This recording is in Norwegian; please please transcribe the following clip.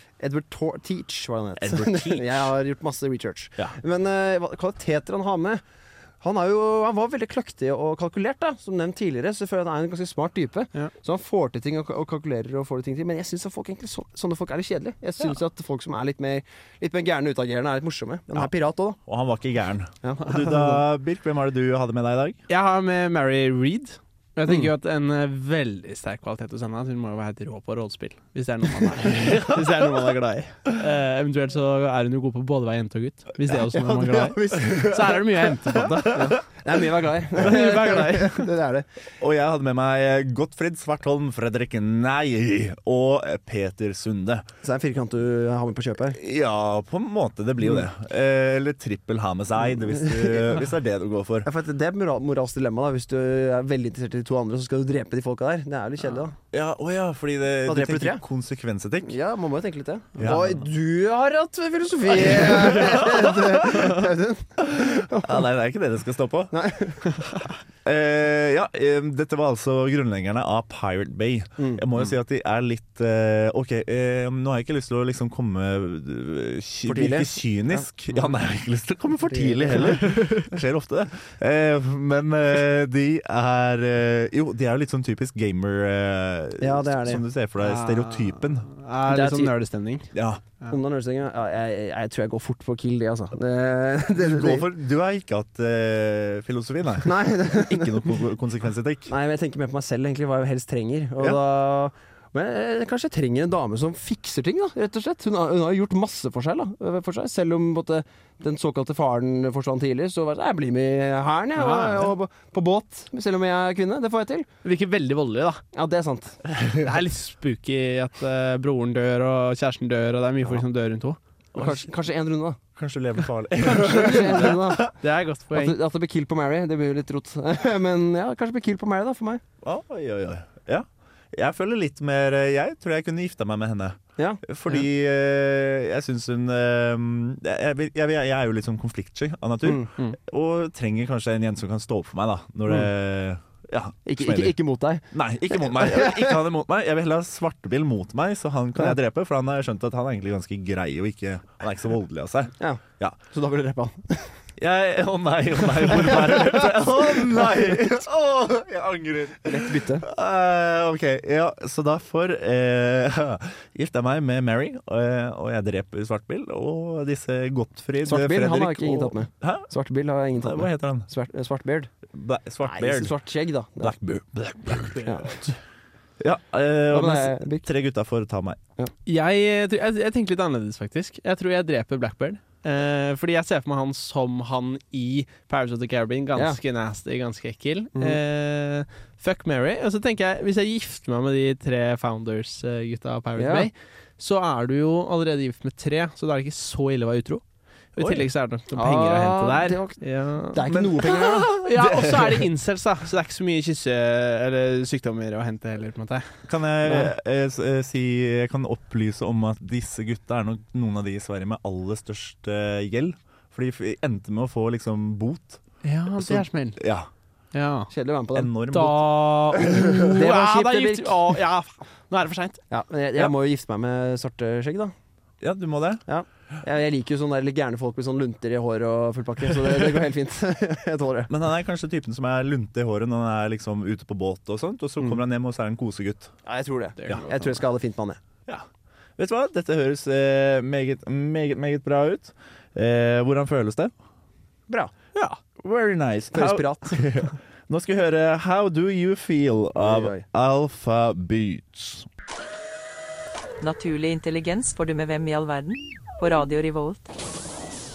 Edward Tor Teach, var det han Edward het. Teach. Jeg har gjort masse research. Ja. Men eh, hva kvaliteter han har med han, er jo, han var veldig kløktig og kalkulert, da som nevnt tidligere. Så jeg føler jeg han er en ganske smart type. Ja. Så han får til ting og, og kalkulerer. og får til ting til Men jeg syns så, sånne folk er litt kjedelige. Jeg syns at folk som er litt mer, litt mer gærne og utagerende, er litt morsomme. Men han er pirat òg, da. Og han var ikke gæren. Og du da, Birk, hvem var det du hadde med deg i dag? Jeg har med Mary Reed. Og Jeg tenker jo at En eh, veldig sterk kvalitet hos henne er at hun må jo være helt rå på rollespill. Hvis det er noe man er, hvis det er, noe man er glad i. Eh, eventuelt så er hun jo god på både å være jente og gutt. Hvis det er også noe man er glad i. Så her er det mye å hente. på det. Det er mye å være glad i. mye å være glad i. det er det. Og jeg hadde med meg Gottfrid Svartholm, Fredrik Nei og Peter Sunde. Så det er en firkant du har med på kjøpet her. Ja, på en måte. Det blir jo det. Eh, Eller trippel ha med seg, det- hvis, du, hvis det er det du går for. Ja, for at det er moral, moralsk dilemma. da Hvis du er veldig interessert i de to andre, så skal du drepe de folka der. Det er jo litt kjedelig, da. Ja, å ja, fordi det, Da du dreper du tenker tre. konsekvensetikk. Ja, man må jo tenke litt det. Ja. Oi, du har hatt filosofi! Audun. Ja, nei, det er ikke det det skal stå på. Nei. Eh, ja, eh, dette var altså grunnleggerne av Pirate Bay. Mm. Jeg må jo si at de er litt eh, OK, eh, nå har jeg ikke lyst til å liksom komme eh, ky- For tidlig. Virke kynisk. Ja, nei, jeg har ikke lyst til å komme for tidlig heller. Det skjer ofte, det. Eh, men eh, de er eh, Jo, de er jo litt sånn typisk gamer, eh, Ja, det er de. som du ser for deg. Stereotypen. Er Det er litt sånn ti- nerdestemning. Ja. Om den ølsenga ja, jeg, jeg, jeg tror jeg går fort på kill, det, altså. Det, det, Du, det, går for, du har ikke hatt eh, filosofi, nei? Nei, det, Ikke noe ko- konsekvensetikk? nei, men jeg tenker mer på meg selv, egentlig, hva jeg helst trenger. Og Ja. da men jeg, kanskje jeg trenger en dame som fikser ting, da, rett og slett. Hun har, hun har gjort masse for seg, da, øh, for seg. Selv om på en måte, den såkalte faren forsvant tidlig, så var det, sånn, jeg blir med i hæren, jeg. Og, og på, på båt, selv om jeg er kvinne. Det får jeg til. Virker veldig voldelig, da. Ja, det er sant. Det er litt spooky at eh, broren dør, og kjæresten dør, og det er mye folk som dør rundt henne. Men Kanskje, kanskje en runde, da. Kanskje du lever farlig? Kanskje en runde, da. Det er et godt At, poeng. det- at det blir kill på Mary, det blir jo litt rot. Men ja, kanskje det blir kill på Mary, da, for meg. Oi, oi, oi. Ja. Jeg føler litt mer eh, Jeg tror jeg kunne gifta meg med henne. Ja. Fordi eh, jeg syns hun eh, jeg, vil- jeg, vil- jeg er jo litt sånn konfliktsky av natur. Mm, mm. Og trenger kanskje en jente som kan stå opp for meg, da. Når det ja, Mm. Ikke, smeller. ikke, ikke mot deg. Nei, ikke mot meg. Jeg vil ikke ha det mot meg. Jeg vil heller ha Svartebil mot meg, så han kan jeg drepe. For han har skjønt at han er egentlig ganske grei og ikke Han er ikke så voldelig av seg. Ja. Ja. Så da vil du drepe han. Jeg, å nei, å nei, hvor var det? Å nei! Å, jeg angrer. Rett bytte. Eh, ok, ja, så derfor uh, gifta jeg meg med Mary, eh, og jeg dreper Svartbil og disse Gottfried Svartbil, Fredrik han har ikke ingen og- tatt med. Hæ? Svart bil har jeg ingen tatt Hva med. heter han? Svart, eh, svart beard. Bla Nei, Svartbeard. svart skjegg, da. Ja. Blackbeard. Blackbeard. Ja. Ja, eh, Hva og med mens deg, Birk? tre gutta får ta meg. Jeg, eh, tror- jeg, jeg tenker litt annerledes, faktisk. Jeg tror jeg dreper Blackbird. Eh, fordi jeg ser for meg han som han i Pirates of the Caribbean. Ganske nasty, ganske ekkel. Mhm. Eh, fuck Mary. Og så tenker jeg, hvis jeg gifter meg med de tre Founders-gutta av Pirate Ja. Bay, så er du jo allerede gift med tre, så da er det ikke så ille å være utro. Og I Oi. tillegg så er det nok noen penger å hente Ah, der. det var- ja. Det er ikke noe penger der, da. Ja, og så er det incels, da. Så det er ikke så mye kysse eller sykdommer å hente heller. på en måte Kan jeg eh, s- eh, si Jeg kan opplyse om at disse gutta er nok noen av de i Sverige med aller størst eh, gjeld. For de f- endte med å få liksom bot. Ja, det er smell. Ja, Ja. Kjedelig å være med på den. enorm bot. Da Det var kjipt, det, Birk. gift- Å, ja, faen. Nå er det for seint. Ja, men jeg, Ja. jeg må jo gifte meg med svarte skjegg, da. Ja, du må det. Jeg, jeg liker jo sånne der litt gærne folk med sånn lunter i hår og full pakke, så det, det går helt fint. Jeg tåler det. Men han er kanskje typen som er lunte i håret når han er liksom ute på båt og sånt, og så kommer han hjem og så er han en kosegutt. Ja, jeg tror det. Det kan Jeg tror jeg skal ha det fint med han, jeg. Vet du hva, dette høres eh, meget, meget, meget bra ut. Eh, hvordan føles det? Bra. Ja. Very nice. Føles How- pirat. Nå skal vi høre How Do You Feel av Oi, oi. Alpha Beats. Naturlig intelligens får du med hvem i all verden? På Radio Revolt.